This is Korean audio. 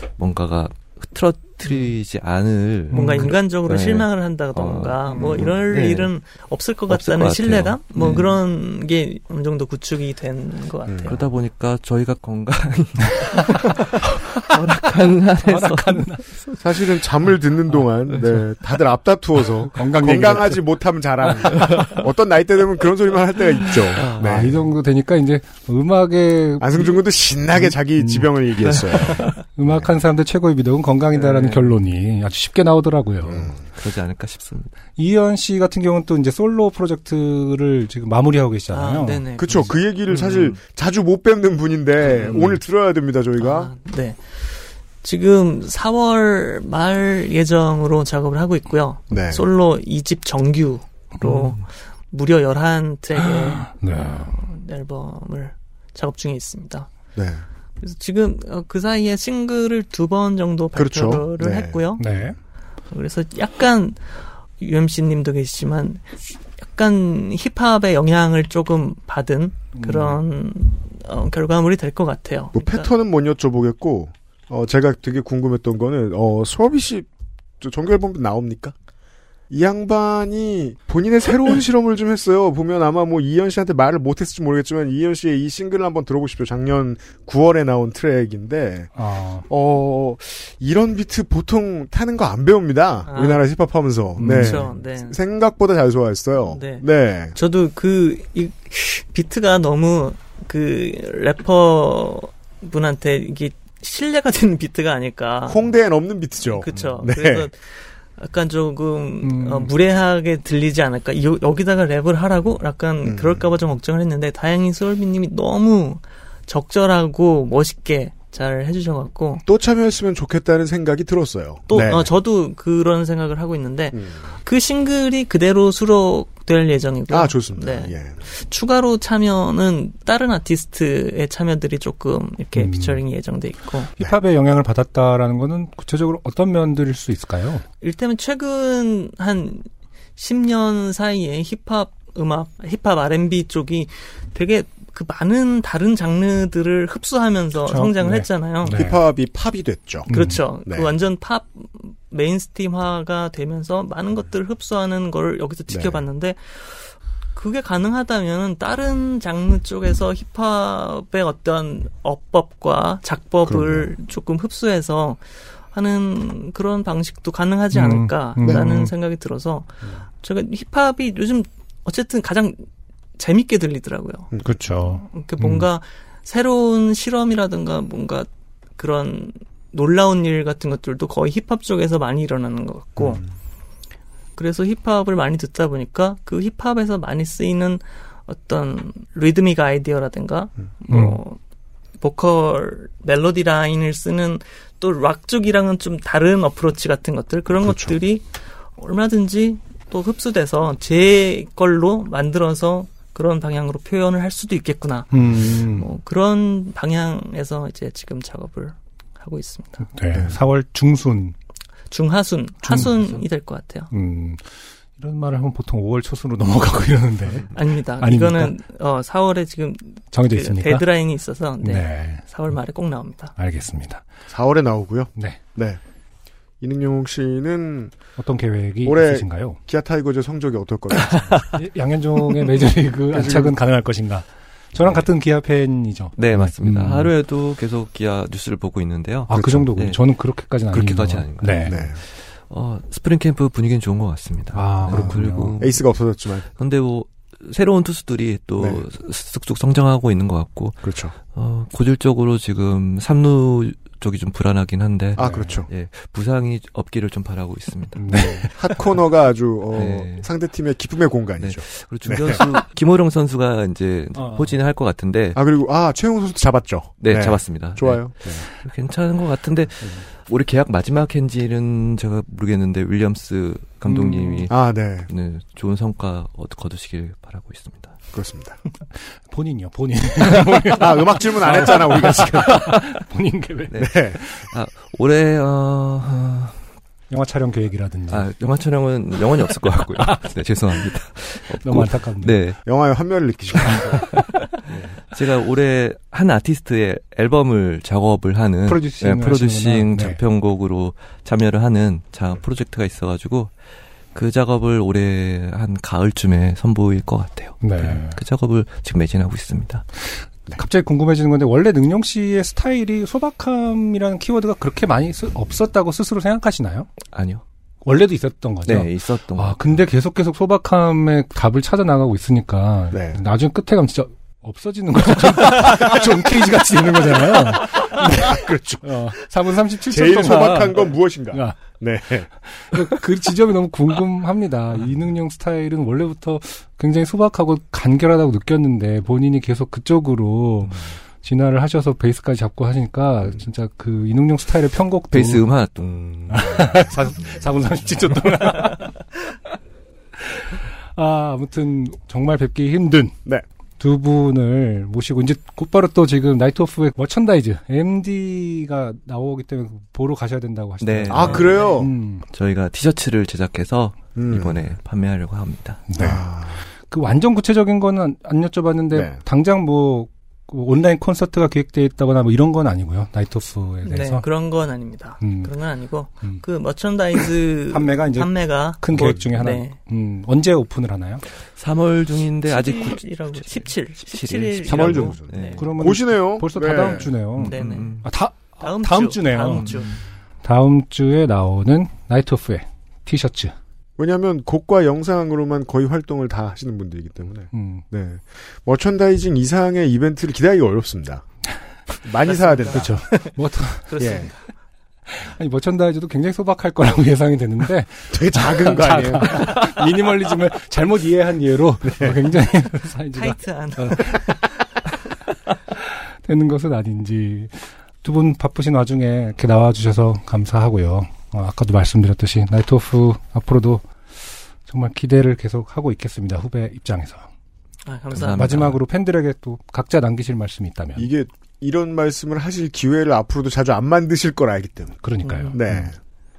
뭔가가 흐트러 터트리지 않을 뭔가 그- 인간적으로 네. 실망을 한다던가 뭐 이럴 네. 일은 없을 것 없을 같다는 것 같아요. 신뢰감 뭐 네. 그런 게 어느 정도 구축이 된 것 같아요. 그러다 보니까 저희가 건강이 허락하는 한에서 사실은 잠을 듣는 동안 네, 다들 앞다투어서 건강 건강하지 못하면 자랑. 어떤 나이 때 되면 그런 소리만 할 때가 있죠. 네. 아, 이 정도 되니까 이제 음악에 안승준 군도 신나게 자기 지병을 얘기했어요. 음악한 사람들 최고의 미덕은 건강이다라는 네. 결론이 아주 쉽게 나오더라고요. 음. 그러지 않을까 싶습니다. 이현 씨 같은 경우는 또 이제 솔로 프로젝트를 지금 마무리하고 계시잖아요. 아, 네네. 그쵸. 그 얘기를 사실 자주 못 뵙는 분인데 오늘 들어야 됩니다, 저희가. 아, 네. 지금 4월 말 예정으로 작업을 하고 있고요. 네. 솔로 2집 정규로 무려 11트랙의 네. 앨범을 작업 중에 있습니다. 네. 그래서 지금 어, 그 사이에 싱글을 두 번 정도 그렇죠. 발표를 네. 했고요. 네. 그래서 약간 UMC 님도 계시지만 약간 힙합의 영향을 조금 받은 그런 어, 결과물이 될 것 같아요. 뭐 패턴은 못 여쭤보겠고, 어, 제가 되게 궁금했던 거는, 어, 수업이 씨, 정규 앨범 나옵니까? 이 양반이 본인의 새로운 실험을 좀 했어요. 보면 아마 뭐 이현 씨한테 말을 못했을지 모르겠지만 이현 씨의 이 싱글을 한번 들어보십시오. 작년 9월에 나온 트랙인데 아, 어 이런 비트 보통 타는 거 안 배웁니다. 아. 우리나라 힙합 하면서. 네. 그렇죠. 네. 생각보다 잘 소화했어요. 네. 네. 저도 그 이, 비트가 너무 그 래퍼 분한테 이게 신뢰가 되는 비트가 아닐까. 홍대엔 없는 비트죠. 그렇죠. 네. 그래서 약간 조금 음. 어, 무례하게 들리지 않을까. 여, 여기다가 랩을 하라고 약간 음. 그럴까봐 좀 걱정을 했는데 다행히 소울비님이 너무 적절하고 멋있게 잘 해주셔갖고 또 참여했으면 좋겠다는 생각이 들었어요. 또 네. 어, 저도 그런 생각을 하고 있는데 음. 그 싱글이 그대로 수록될 예정이고요. 아 좋습니다. 네. 예. 추가로 참여는 다른 아티스트의 참여들이 조금 이렇게 음. 피처링이 예정돼 있고 힙합의 영향을 받았다라는 거는 구체적으로 어떤 면들일 수 있을까요? 일테면 최근 한 10년 사이에 힙합 음악, 힙합 R&B 쪽이 되게 그 많은 다른 장르들을 흡수하면서 그렇죠. 성장을 네. 했잖아요. 네. 힙합이 팝이 됐죠. 그렇죠. 네. 그 완전 팝 메인스트림화가 되면서 많은 것들을 흡수하는 걸 여기서 네. 지켜봤는데 그게 가능하다면 다른 장르 쪽에서 힙합의 어떤 어법과 작법을 조금 흡수해서 하는 그런 방식도 가능하지 음, 않을까라는 음. 생각이 들어서 제가 힙합이 요즘 어쨌든 가장 재밌게 들리더라고요. 그렇죠. 이렇게 뭔가 새로운 실험이라든가 뭔가 그런 놀라운 일 같은 것들도 거의 힙합 쪽에서 많이 일어나는 것 같고 그래서 힙합을 많이 듣다 보니까 그 힙합에서 많이 쓰이는 어떤 리드믹 아이디어라든가 뭐 보컬 멜로디 라인을 쓰는 또 락 쪽이랑은 좀 다른 어프로치 같은 것들 그런 그렇죠. 것들이 얼마든지 또 흡수돼서 제 걸로 만들어서 그런 방향으로 표현을 할 수도 있겠구나. 음. 뭐 그런 방향에서 이제 지금 작업을 하고 있습니다. 네. 4월 중순. 중하순, 하순이 될 것 같아요. 음. 이런 말을 하면 보통 5월 초순으로 넘어가고 이러는데 아닙니다. 아닙니까? 이거는 어 4월에 지금 정해져 그 있습니까? 데드라인이 있어서 네. 네. 4월 말에 꼭 나옵니다. 알겠습니다. 4월에 나오고요. 네. 네. 이능용 씨는 어떤 계획이 올해 있으신가요? 기아 타이거즈 성적이 어떨 거예요? 양현종의 메이저리그 안착은 가능할 것인가? 저랑 같은 기아 팬이죠. 네, 맞습니다. 음. 하루에도 계속 기아 뉴스를 보고 있는데요. 아, 그 정도군요. 네. 저는 그렇게까지는 아닌 그렇게까지는 거. 아닌 것 네. 네. 어, 스프링 캠프 분위기는 좋은 것 같습니다. 아, 네, 그렇군요. 그리고 에이스가 없어졌지만. 근데 뭐 새로운 투수들이 또 네. 쑥쑥 성장하고 있는 것 같고 그렇죠. 어, 고질적으로 지금 삼루 쪽이 좀 불안하긴 한데 아, 그렇죠. 예, 부상이 없기를 좀 바라고 있습니다. 네. 핫코너가 아주 어, 네. 상대팀의 기쁨의 공간이죠. 그리고 중견수 김호령 선수가 이제 어. 포진을 할 것 같은데 아 그리고 아 최용 선수도 잡았죠. 네, 잡았습니다. 좋아요. 네. 괜찮은 것 같은데 올해 계약 마지막 hen지는 제가 모르겠는데 윌리엄스 감독님이 아 네. 네, 좋은 성과 얻- 거두시길 바라고 있습니다. 그렇습니다. 본인이요, 본인. 아 음악 질문 안 했잖아 우리가 지금. 본인 계획. 네. 아, 올해 어, 어, 영화 촬영 계획이라든지. 아, 영화 촬영은 영원히 없을 것 같고요. 네, 죄송합니다. 너무 없고, 안타깝네요. 네. 영화의 환멸을 느끼시고. 제가 올해 한 아티스트의 앨범을 작업을 하는 프로듀싱을 네, 프로듀싱 하시는구나. 네. 장편곡으로 참여를 하는 자 프로젝트가 있어가지고 그 작업을 올해 한 가을쯤에 선보일 것 같아요. 네. 그 작업을 지금 매진하고 있습니다. 갑자기 궁금해지는 건데 원래 능용 씨의 스타일이 소박함이라는 키워드가 그렇게 많이 쓰- 없었다고 스스로 생각하시나요? 아니요. 원래도 있었던 거죠. 네, 있었던 아, 거. 근데 계속 계속 소박함의 답을 찾아 나가고 있으니까 네. 나중에 끝에 가면 진짜 없어지는 거죠. 존 케이지 같이 되는 거잖아요. 네, 그렇죠. 어, 4분 37초 제일 동안 소박한 건 무엇인가? 아, 네. 그, 그 지점이 너무 궁금합니다. 이능용 스타일은 원래부터 굉장히 소박하고 간결하다고 느꼈는데 본인이 계속 그쪽으로 진화를 하셔서 베이스까지 잡고 하시니까 진짜 그 이능용 스타일의 편곡도 베이스 음 하나 또. 4, 분 37초 동안. 아, 아무튼 정말 뵙기 힘든 네. 두 분을 모시고 이제 곧바로 또 지금 나이트 오프의 머천다이즈 MD가 나오기 때문에 보러 가셔야 된다고 하시더라고요. 네. 아, 그래요? 음. 저희가 티셔츠를 제작해서 음. 이번에 판매하려고 합니다. 네. 그 완전 구체적인 거는 안- 안 여쭤봤는데 네. 당장 뭐그 온라인 콘서트가 계획되어 있다거나 뭐 이런 건 아니고요. 나이트 오프에 대해서. 네, 그런 건 아닙니다. 음. 그런 건 아니고 음. 그 머천다이즈 판매가 이제 판매가 큰 곧- 계획 중에 하나. 네. 음, 언제 오픈을 하나요? 3월 중인데 아직 구, 17일이라고 17, 17일. 17일 3월 정도. 네. 그러면 고시네요. 벌써 네. 다 다음 주네요. 네네. 음. 아, 다 다음, 다음 주, 주네요. 다음 주. 다음 주에 나오는 나이트 오프의 티셔츠. 왜냐하면 곡과 영상으로만 거의 활동을 다 하시는 분들이기 때문에. 음. 네. 머천다이징 이상의 이벤트를 기다리기 어렵습니다. 많이 사야 된다. 그렇죠. 뭐 더- 그렇습니다. 예. 아니 머천다이즈도 굉장히 소박할 거라고 예상이 되는데 되게 작은 거 아니에요? 미니멀리즘을 잘못 이해한 예로 어, 굉장히 사이즈가 타이트한. 되는 것은 아닌지 두 분 바쁘신 와중에 이렇게 나와주셔서 감사하고요. 어, 아까도 말씀드렸듯이 나이트 오프 앞으로도 정말 기대를 계속 하고 있겠습니다. 후배 입장에서 아, 감사합니다. 감사합니다. 마지막으로 팬들에게 또 각자 남기실 말씀이 있다면 이게 이런 말씀을 하실 기회를 앞으로도 자주 안 만드실 걸 알기 때문에. 그러니까요. 음. 네.